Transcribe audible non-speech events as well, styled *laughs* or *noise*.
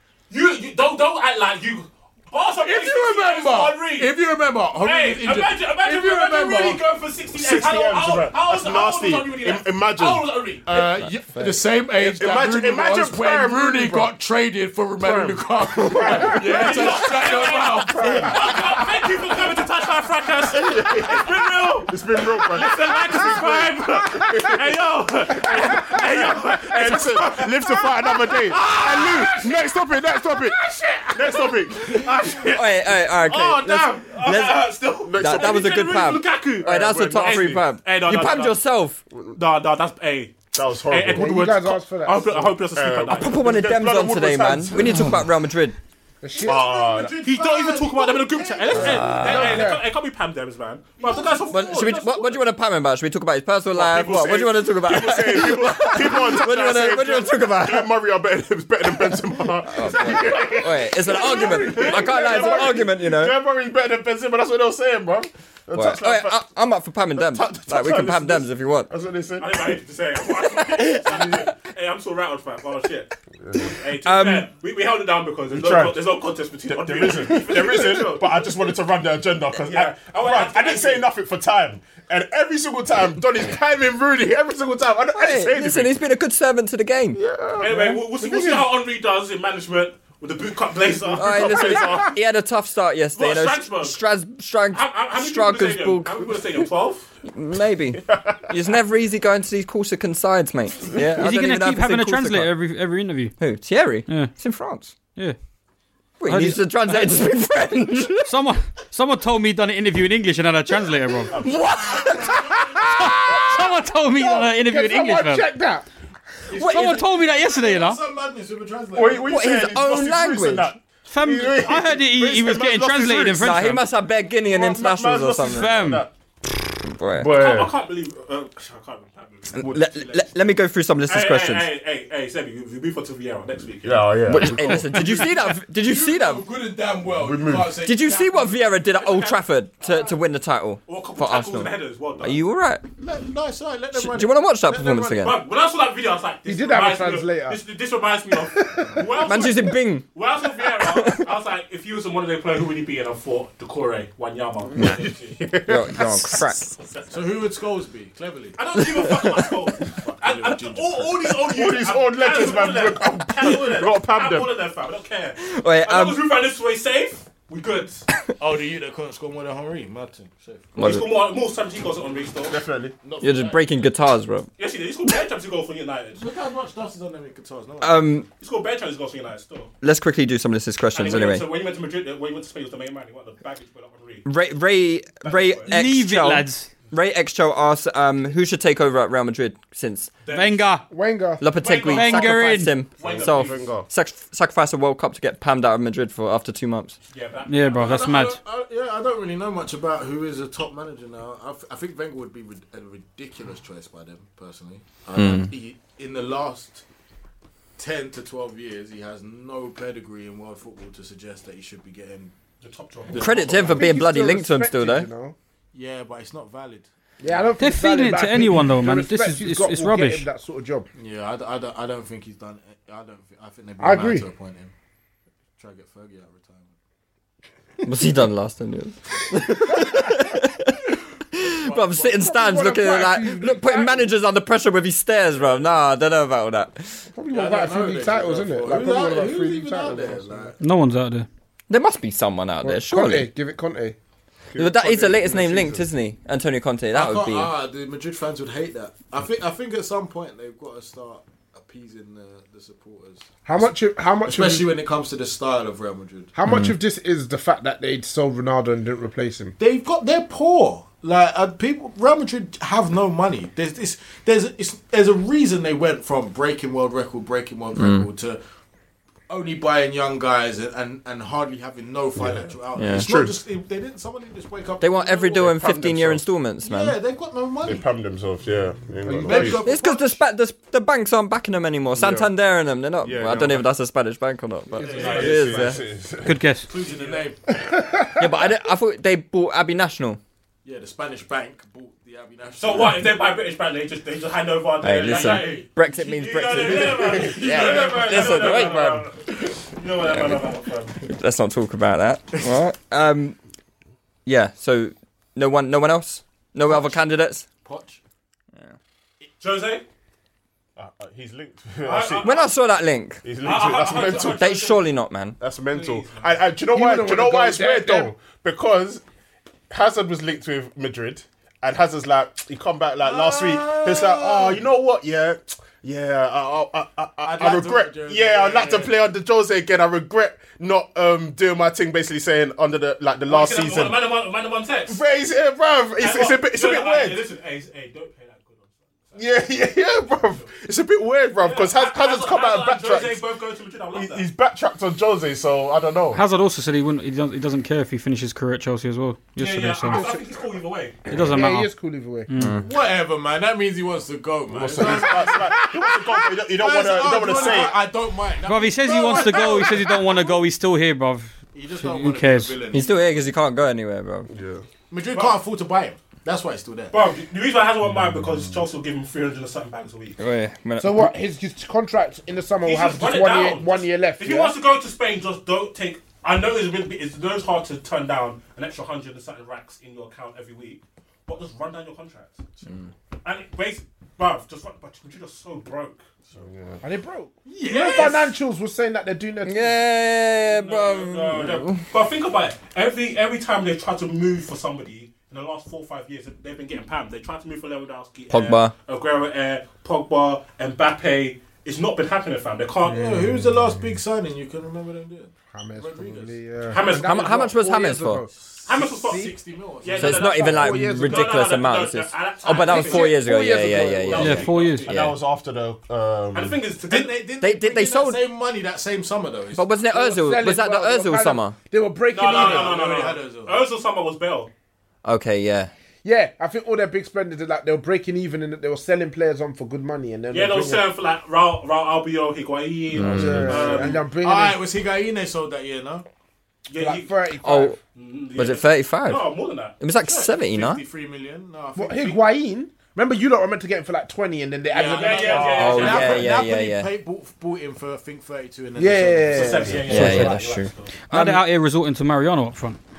You, you don't don't act like you. Barca If you remember, if you remember, Henry Hey, was injured. imagine, imagine if you remember, really going for 16 60 How old- M's, how old- bruv. how old- That's how old was nasty. Henry when he left? Im- imagine. How old was Henry? uh, you- the same age that Imagine- Rooney imagine was when prime Rooney Rooney, bro. got traded for Romelu Lukaku. yeah, so shut your mouth. Thank you for coming to Touchline Fracas. It's been real. It's been real, man. Listen, like and subscribe. hey, yo. Hey, yo. Ah, Hey, And listen, live to fight another day. And Lou, next topic, next topic. Next topic. Ah, shit. Alright, alright, alright, okay. Oh, Let's- damn. Oh, let's- that hurts still. That, Next that topic. was a good pam. Lukaku. Alright, that's the Alright, top wait, three wait. pam. Hey, no, you no, pammed no. yourself. No, no, that's. Hey. That was Hey, horrible. Edward Yeah, you Woods. guys co- asked for that. I hope, I hope he doesn't sleep at night. Pop one of There's them blood on on today, Woodward's man. hands. We need to talk about Real Madrid. Ah, He don't even talk about them in a group chat. Hey, let's, hey, hey, hey, they can't- they can't be Pam Dems, man. But the guys are But should we, fraud. what, what do you want to pam him about? Should we talk about his personal life? people What, what do you say- want to talk about? people say- people- *laughs* people on What do you Twitter wanna- say what do you wanna talk about? Jack Murray are better, is better than *laughs* Benzema. *laughs* Wait, it's an argument. I can't lie, it's an argument, you know. Jack Murray's better than Benzema. That's what they were saying, bro. The Right. touchline Alright, fa- I, I'm up for pamming them. Touch- touch- Like, we can touch- pam them if you want. That's what they said. I didn't have to say. *laughs* it. hey, I'm so rattled, fam. Oh shit. Hey, to be Um, fair, we, we held it down because there's no, tried. con- there's no contest between us. There *laughs* isn't. There isn't. But I just wanted to run the agenda because Yeah. I, I went Right, after I didn't say nothing for time, and every single time Donny's timing Rooney. Every single time I, don't- I didn't Hey, say anything. listen, he's been a good servant to the game. Anyway, we'll, we'll see, we'll see how Henri does in management with the boot cut blazer. All right, boot cut listen, blazer. he had a tough start yesterday. What, you know, Strasbourg? Stras, Strang, How, how, how many people say him? How many Strasbourg, people say him? Twelve. *laughs* maybe. it's never easy going to these Corsican sides, mate. Yeah, I Is he don't going even to know if keep it's in having a Corsica. translator every every interview? Who? Thierry? Yeah. It's in France. Yeah. Wait, How he do needs you- to translate to *laughs* speak French. Someone someone told me he'd done an interview in English and had a translator, bro. *laughs* what? Someone told me he'd done an interview in Can English, someone man. check that? Someone told *laughs* me that yesterday, you know. Some madness with a translator. What, what, What, you his saying? He's own lost roots language? and that. Fam, I heard he, he Man's was getting lost his translated in roots. French. Nah, he fam. must have bad Guinean Man's internationals or lost his something. roots and Fam. that. Boy. I Boy. can't believe. Uh, I can't. I can't believe. Let, let, let me go through some listeners' Hey, questions. hey, hey, hey, hey, Sebi, you- you move on to Vieira next week. Yeah, oh, yeah. Hey, listen, did you see that? Did you see that? Good and damn well. You can't say Did you see what Vieira did at Old Trafford to, to win the title Well, a couple for tackles and Arsenal? headers. Well done. Are you alright? Let, no, sorry, let them Do run you it. want to watch that Let them performance run it. again? Bruv, when I saw that video, I was like, this did have a reminds me of- translator. This, this *laughs* reminds me of. when I was Man's *laughs* using Bing. When I saw Vieira, I was like, if he was in one of their players, who would he be? And I thought, Decore, *laughs* Wanyama. You're, you're on *laughs* crack. So who would Scholes be? Cleverly. I don't give a *laughs* fuck about Scholes. And, and all, all these old All these old legends, man. *laughs* Gotta pam I'm them. all of them, fam. I don't care. Wait, as long as um, we run this way safe, we good. *coughs* Oh, the you that couldn't score more than Henri, Martin. Safe. He's got more, more times he goes on Reece, though. Definitely. you're just breaking guitars, bro. Yes, he did. He's got better chances to go for United. Look how much dust is on them in guitars. No, Um, He's got better chances to go for United still. let's quickly do some listeners' And questions then when, anyway. he went to, when he went to Madrid, uh, when he went to Spain, he was the main man. He went the baggage put up on Reece. Ray Ray Ray X Leave it, Chell- lads. Ray Exchel asks, um, who should take over at Real Madrid since Wenger. Wenger. Lopetegui Wenger sacrificed in. him Wenger, please. himself, sac- sacrificed a World Cup to get pammed out of Madrid for after two months? Yeah, that, Yeah, bro, that's mad. I, yeah, I don't really know much about who is a top manager now. I, f- I think Wenger would be rid- a ridiculous choice by them, personally. Um, he, in the last 10 to 12 years, he has no pedigree in world football to suggest that he should be getting. the top job. Credit to him for being bloody linked to him still, though. Yeah, but it's not valid. Yeah, I don't They're think it's valid, feeding it but I to think anyone, though, the man. This respect is- he's it's- got it's will get rubbish. him That sort of job. Yeah, I, d- I don't, I don't think he's done. I don't. Think, I think they'd be I mad agree. to appoint him. Try to get Fergie out of retirement. What's he done last ten years? But I'm sitting stands looking at like look, putting managers under pressure with his stairs, bro. Nah, I don't know about all that. Probably won quite a few league titles, isn't it? Like, probably won about three league titles. No one's out there. There must be someone out there, Conte, surely. give it Conte. But that is the latest name linked, isn't he? Antonio Conte. That I would can't- be. ah, the Madrid fans would hate that. I think. I think at some point they've got to start appeasing the, the supporters. How much? of- How much? Especially of, when it comes to the style of Real Madrid. How Mm. much of this is the fact that they sold Ronaldo and didn't replace him? They've got they're poor. Like uh, people, Real Madrid have no money. There's this. There's it's, there's a reason they went from breaking world record, breaking world Mm. record to only buying young guys and, and, and hardly having no financial outlet. Yeah. It's It's not true. just they, they didn't. Someone didn't just wake up. They want every deal in They pumped 15 year themselves. installments, man. Yeah, they've got no money. They pammed themselves, yeah. They ain't got no They've peace. got- It's because the, spa- the, Uh, the banks aren't backing them anymore. Santander and them, they're not. Yeah, well, I no. don't know if that's a Spanish bank or not, but It is, it it is. is, it is, yeah. it is. Good guess. Including the name. yeah, but I, don't- I thought they bought Abbey National. Yeah, the Spanish bank bought the Abbey National. So what if they buy British brand? They just they just hand over. Hey, their- listen. like, hey. Brexit means You know what I mean, Brexit. man? You know what I *laughs* yeah, mean, man? You know listen, wait, man. what I mean, man? *laughs* Let's not talk about that. All right. Um, yeah. So no one, no one else, no other candidates. Jose. Uh, uh, he's *laughs* linked. When I saw that link, He's linked to it. That's mental. They surely not, man. That's mental. And, and do you know You why? Do wouldn't you know wanna why go it's there, weird then. though? Because Hazard was linked with Madrid, and Hazard's like he come back like last week. It's like, oh, you know what? Yeah, yeah. I, I, I, I, I like to regret. play Jose, yeah, I'd yeah, like to play under Jose again. I regret not um doing my thing. Basically saying under the like the last Listen, season. Man of one, man of one text. Bro, it's, yeah, bruv, it's- Like, it's a what? bit- it's a No, bit no, weird. hey, Listen, hey, hey, don't play that good. Yeah, yeah, yeah, bruv. It's a bit weird, bruv, because Hazard's come out and Jose backtracked. both go to Madrid. I love He- that. He's backtracked on Jose, so I don't know. Hazard also said he wouldn't. He doesn't, he doesn't care if he finishes career at Chelsea as well. Yeah, Yesterday, yeah. so I, I think he's cool either way. it doesn't Yeah, matter. he is cool either way. Mm. Whatever, man. That means he wants to go, man. What's the- it's like- it's like- he wants to go, but you don't- you don't Man, want to. it's You like, don't oh, want to do you say. wanna it. go? I don't mind. Bruv, he says he wants to go. He says he don't want to go. He's still here, bruv. Who cares? He's still here because he can't go anywhere, bro. Yeah. Madrid can't afford to buy him. That's why he's still there. Bro, the reason I haven't won mine because Chelsea will give him 300 and something bags a week. So what? His, his contract in the summer will He's have just just run it one year, down. one year left. If yeah? he wants to go to Spain, just don't take. I know it's really, it's I know it's hard to turn down an extra hundred and something racks in your account every week, but just run down your contract. Mm. And it basically, bruv, just run, but you're just so broke. So, Are they broke? Yes. You know, financials were saying that they're doing their. Yeah, No, no. But think about it. Every every time they try to move for somebody in the last four or five years, they've been getting pammed. They tried to move for Lewandowski, Pogba. Air, Aguero, Air, Pogba, Mbappe. It's not been happening, fam. They can't. Yeah, who's the last big signing you can remember them doing? James probably, yeah. Hammers- How, mu- how much was Hammers for? Hammers was what, 60 mil. Yeah, so it's no, no, not that's even like like four years ago. ridiculous No, no, no, no, amounts. no, it's- no, that's- oh, but that was that's four it. years ago. Four Yeah, years yeah, ago, yeah, it yeah. was. Yeah, four years. And that was after the. Um, And the thing is, to Didn't they, didn't They- did they bring in sold- that same money that same summer though? But wasn't it Ozil? Was that the Ozil summer? They were breaking No, no, even. no, no, no, no. Ozil summer was Bell. Okay, yeah. Yeah, I think all their big spenders did like they were breaking even and that they were selling players on for good money and then Yeah, they were bringing- selling for like Raul, Raul Albio, Higuain. Mm. Yeah, and they're bringing Alright, in- was Higuain they sold that year, no? Yeah, Like he- Oh, was it 35? No, more than that. It was like 70, no? 53 million? No, I What think. Higuain? Remember, you lot were meant to get him for like twenty, and then they Yeah, added. yeah, yeah, yeah, Oh, yeah. yeah, Napoli- yeah, yeah, Napoli yeah. paid- bought, bought him for I think 32 and then Yeah, they sold him yeah, for yeah, 70. yeah, yeah, yeah, that's right, true. right. Now they're out here resorting to Mariano up front.